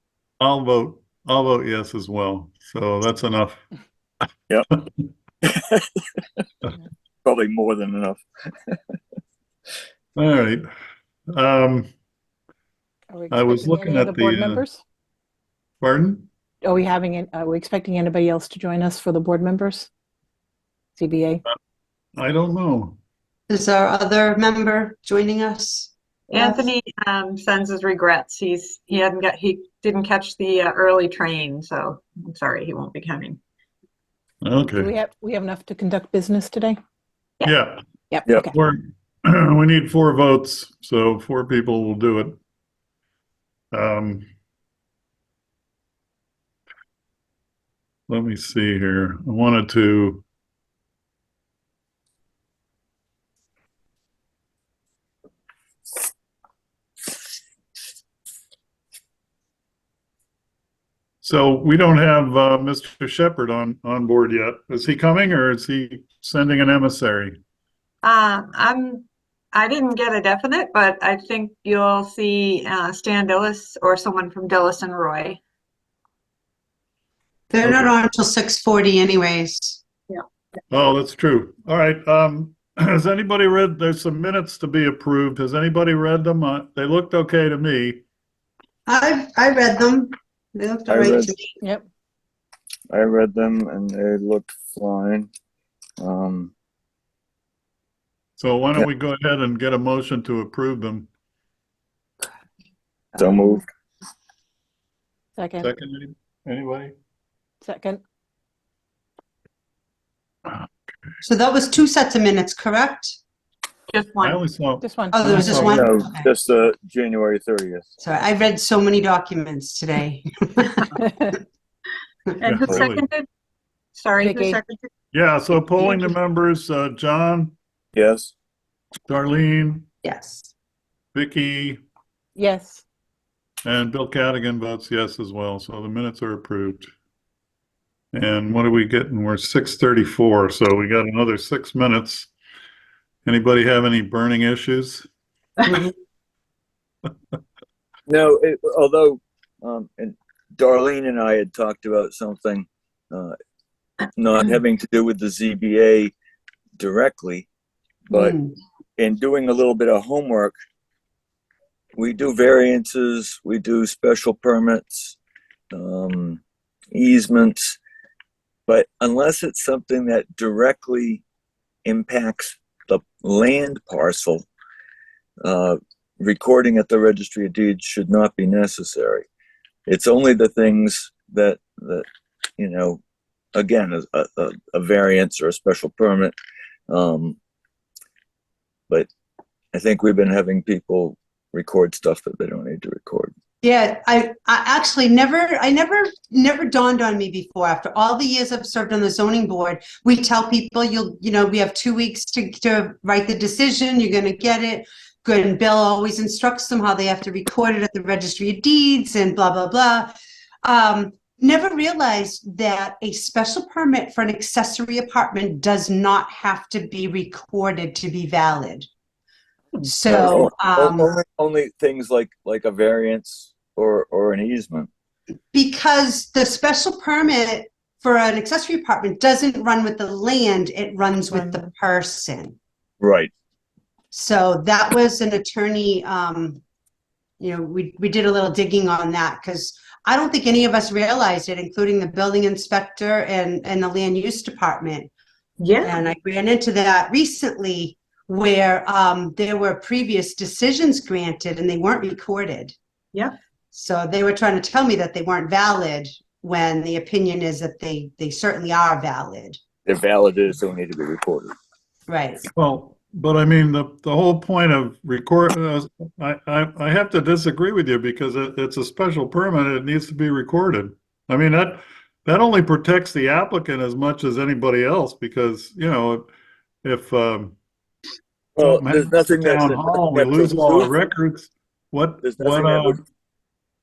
I'll vote, I'll vote yes as well. So that's enough. Probably more than enough. All right. Um, Are we I was expecting looking any at other board the, uh, members? pardon? Are we having, an- are we expecting anybody else to join us for the board members? CBA? I don't know. Is our other member joining us? Anthony um, sends his regrets. He's, he hadn't got, he didn't catch the uh, early train, so I'm sorry, he won't be coming. Do we Okay. have, we have enough to conduct business today? Yeah, Yep, Yep. okay. we're, we need four votes, so four people will do it. Um, let me see here. I wanted to. So we don't have uh, Mr. Shepherd on, on board yet. Is he coming or is he sending an emissary? Uh, I'm, I didn't get a definite, but I think you'll see uh, Stan Dillis or someone from Dillis and Roy. They're not on until 6:40 anyways. Oh, that's true. All right. Um, has anybody read, there's some minutes to be approved. Has anybody read them? Uh, They looked okay to me. I, I read them. They looked I all right read. to me. Yep. I read them and they looked fine. Um, So why Yeah. don't we go ahead and get a motion to approve them? so moved. Second, Second, any- anybody? second. So that was two sets of minutes, correct? Just I one. only saw, Just one. Oh, there was just Oh, one? No, Okay. just uh, January 30th. Sorry, I read so many documents today. And who Yeah, really. seconded? Sorry, who Vicky. seconded? yeah, so polling the members, uh, John, Yes. Darlene, Yes. Vicky, Yes, and Bill Cadigan votes yes as well. So the minutes are approved. And what are we getting? We're six thirty-four, so we got another six minutes. Anybody have any burning issues? Mhm. No, it, although um, and Darlene and I had talked about something uh, not having to do with the ZBA directly, but Mm. in doing a little bit of homework, we do variances, we do special permits, um, easements. But unless it's something that directly impacts the land parcel, uh, recording at the registry of deeds should not be necessary. It's only the things that, that, you know, again, a- a, a, a variance or a special permit, um, I think we've been having people record stuff that they don't need to record. Yeah, I, I actually never, I never, never dawned on me before. After all the years I've served on the zoning board, we tell people you'll, you know, we have two weeks to, to write the decision, you're gonna get it. Good, and Bill always instructs them how they have to record it at the registry of deeds and blah, blah, blah. Um, never realized that a special permit for an accessory apartment does not have to be recorded to be valid. So, um. Oh, only, only things like like a variance or or an easement. Because the special permit for an accessory apartment doesn't run with the land, it runs with the person. Right. So that was an attorney, um, you know, we, we did a little digging on that because I don't think any of us realized it, including the building inspector and, and the land use department. Yeah, And I ran into that recently where um, there were previous decisions granted and they weren't recorded. Yeah. So they were trying to tell me that they weren't valid when the opinion is that they, they certainly are valid. They're valid. They just don't need to be recorded. Right. Well, but I mean, the, the whole point of record, uh, I, I, I have to disagree with you because it, it's a special permit. It needs to be recorded. I mean, that, that only protects the applicant as much as anybody else because, you know, if, um, Well, something there's happens nothing at that's, Town hall, we that's lose all the exclusive. records. What, There's nothing what, that uh, would-